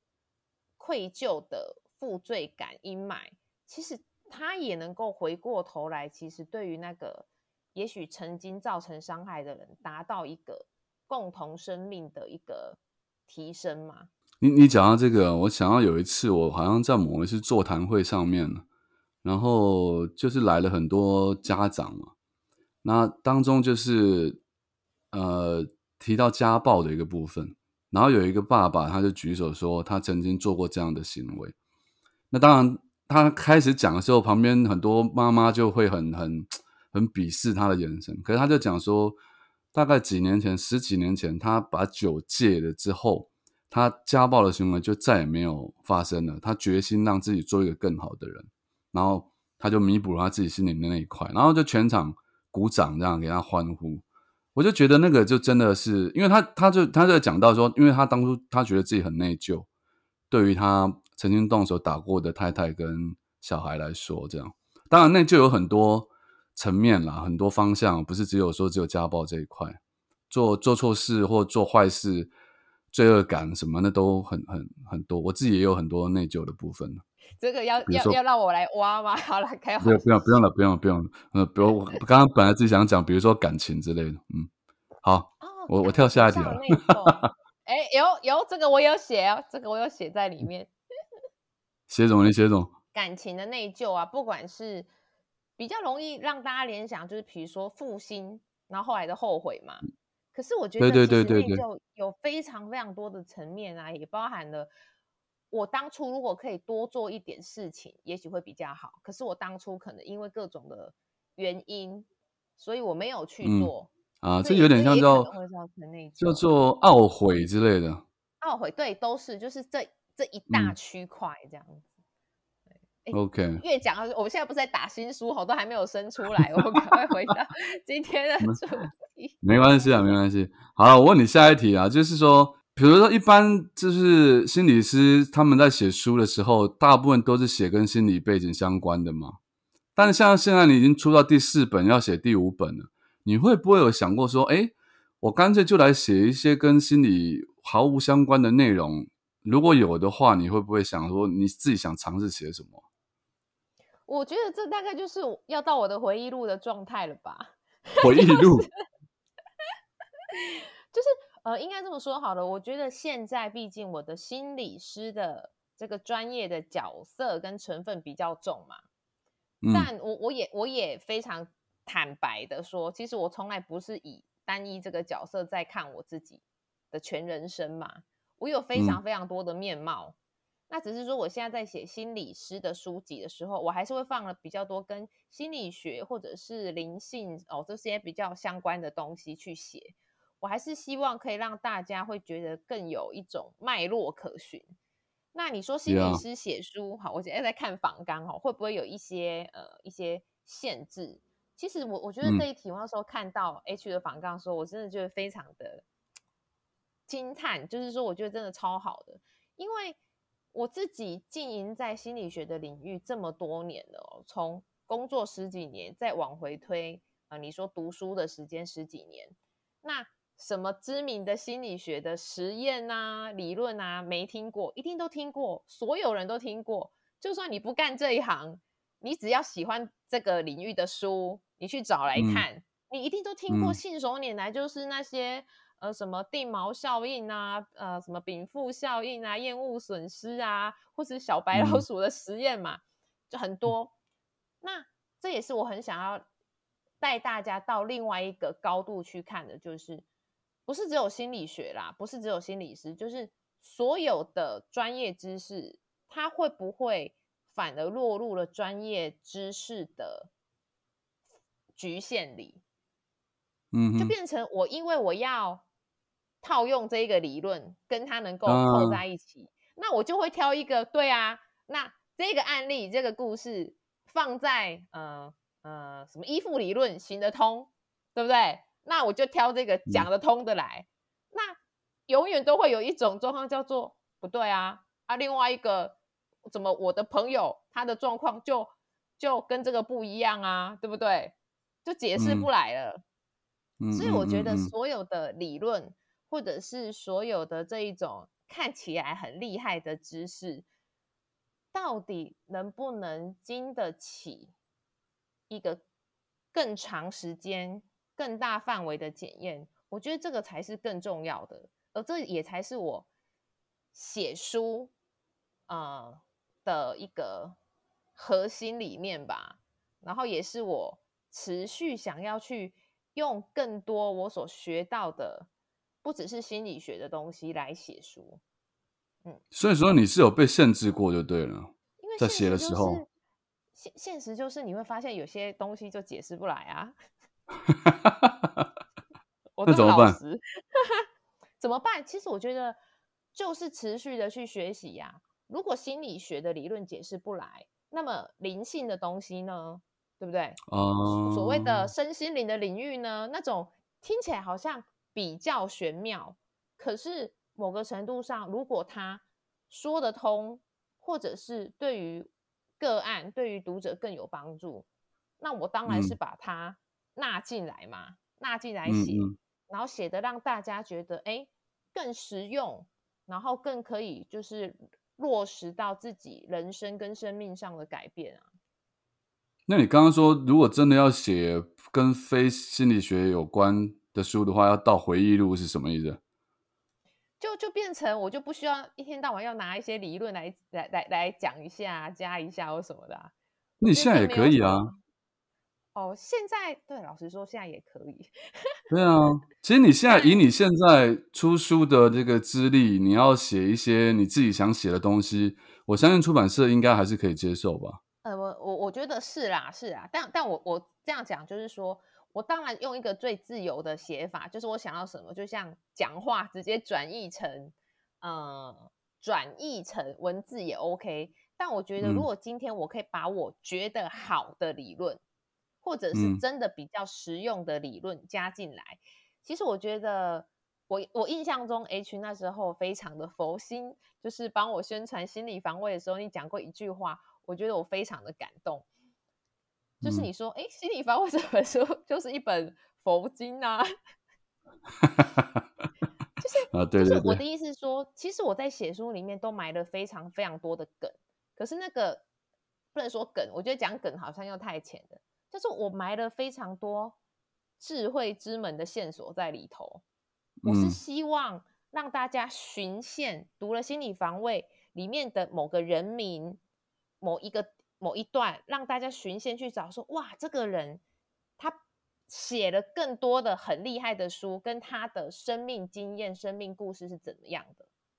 愧疚的负罪感阴霾，其实他也能够回过头来，其实对于那个也许曾经造成伤害的人，达到一个共同生命的一个提升嘛？你你讲到这个，我想到有一次，我好像在某一次座谈会上面，然后就是来了很多家长嘛，那当中就是呃提到家暴的一个部分，然后有一个爸爸他就举手说他曾经做过这样的行为，那当然他开始讲的时候，旁边很多妈妈就会很很很鄙视他的眼神，可是他就讲说，大概几年前十几年前，他把酒戒了之后。他家暴的行为就再也没有发生了。他决心让自己做一个更好的人，然后他就弥补了他自己心里的那一块，然后就全场鼓掌，这样给他欢呼。我就觉得那个就真的是，因为他他就他就讲到说，因为他当初他觉得自己很内疚，对于他曾经动手打过的太太跟小孩来说，这样当然那就有很多层面啦，很多方向，不是只有说只有家暴这一块，做做错事或做坏事。罪恶感什么的都很很很多，我自己也有很多内疚的部分。这个要要要让我来挖吗？好了，开不用不用不用了，不用不用。呃，比如我刚刚本来自己想讲，比如说感情之类的。嗯，好，我我跳下一题了。哎，有有这个我有写哦，这个我有写在里面。写什么？你写什么？感情的内疚啊，不管是比较容易让大家联想，就是比如说负心，然后后来的后悔嘛。可是我觉得，其实内疚有非常非常多的层面啊，也包含了我当初如果可以多做一点事情，也许会比较好。可是我当初可能因为各种的原因，所以我没有去做啊。这有点像叫叫做懊悔之类的。懊悔，对，都是就是这这一大区块这样子。OK，越讲，我们现在不是在打新书，好多还没有生出来，我赶快回到 今天的主题。没关系啊，没关系。好了，我问你下一题啊，就是说，比如说，一般就是心理师他们在写书的时候，大部分都是写跟心理背景相关的嘛。但是像现在你已经出到第四本，要写第五本了，你会不会有想过说，哎，我干脆就来写一些跟心理毫无相关的内容？如果有的话，你会不会想说，你自己想尝试写什么？我觉得这大概就是要到我的回忆录的状态了吧？回忆录，就是呃，应该这么说好了。我觉得现在毕竟我的心理师的这个专业的角色跟成分比较重嘛，但我我也我也非常坦白的说，其实我从来不是以单一这个角色在看我自己的全人生嘛，我有非常非常多的面貌。那只是说，我现在在写心理师的书籍的时候，我还是会放了比较多跟心理学或者是灵性哦这些比较相关的东西去写。我还是希望可以让大家会觉得更有一种脉络可循。那你说心理师写书，好，我现在在看访纲哦，会不会有一些呃一些限制？其实我我觉得这一题，我那时候看到 H 的访纲，说我真的觉得非常的惊叹，就是说我觉得真的超好的，因为。我自己经营在心理学的领域这么多年了，从工作十几年再往回推啊，你说读书的时间十几年，那什么知名的心理学的实验啊、理论啊，没听过，一定都听过，所有人都听过。就算你不干这一行，你只要喜欢这个领域的书，你去找来看，你一定都听过，信手拈来就是那些。呃，什么地锚效应啊，呃，什么禀赋效应啊，厌恶损失啊，或是小白老鼠的实验嘛，就很多。那这也是我很想要带大家到另外一个高度去看的，就是不是只有心理学啦，不是只有心理师，就是所有的专业知识，它会不会反而落入了专业知识的局限里？嗯，就变成我因为我要。套用这一个理论，跟它能够扣在一起，那我就会挑一个对啊。那这个案例、这个故事放在呃呃什么依附理论行得通，对不对？那我就挑这个讲得通的来。那永远都会有一种状况叫做不对啊啊！另外一个怎么我的朋友他的状况就就跟这个不一样啊，对不对？就解释不来了。所以我觉得所有的理论。或者是所有的这一种看起来很厉害的知识，到底能不能经得起一个更长时间、更大范围的检验，我觉得这个才是更重要的，而这也才是我写书呃的一个核心理念吧。然后也是我持续想要去用更多我所学到的，不只是心理学的东西来写书。嗯，所以说你是有被限制过就对了，因为在写的时候。现现实就是你会发现有些东西就解释不来啊，那怎么办？怎么办？其实我觉得就是持续的去学习呀。如果心理学的理论解释不来，那么灵性的东西呢？对不对？哦，所谓的身心灵的领域呢，那种听起来好像比较玄妙，可是某个程度上，如果他说得通，或者是对于。个案对于读者更有帮助，那我当然是把它纳进来嘛，纳进来写，然后写的让大家觉得哎更实用，然后更可以就是落实到自己人生跟生命上的改变啊。那你刚刚说，如果真的要写跟非心理学有关的书的话，要到回忆录是什么意思？就就变成我就不需要一天到晚要拿一些理论来来来来讲一下、加一下或什么的。那你现在也可以啊。哦，现在对，老实说，现在也可以。对啊，其实你现在以你现在出书的这个资历，你要写一些你自己想写的东西，我相信出版社应该还是可以接受吧。呃，我我我觉得是啦，是啊，但但我我这样讲就是说。我当然用一个最自由的写法，就是我想要什么，就像讲话直接转译成，呃，转译成文字也 OK。但我觉得，如果今天我可以把我觉得好的理论，或者是真的比较实用的理论加进来，其实我觉得，我我印象中 H 那时候非常的佛心，就是帮我宣传心理防卫的时候，你讲过一句话，我觉得我非常的感动。就是你说，哎，《心理防卫 》这本书就是一本佛经啊，就是啊，对对对，我的意思是说，其实我在写书里面都埋了非常非常多的梗，可是那个不能说梗，我觉得讲梗好像又太浅了，就是我埋了非常多智慧之门的线索在里头，我是希望让大家循线读了《心理防卫》里面的某个人名，某一个。某一段让大家循线去找，说哇，这个人他写了更多的很厉害的书，跟他的生命经验、生命故事是怎么样的？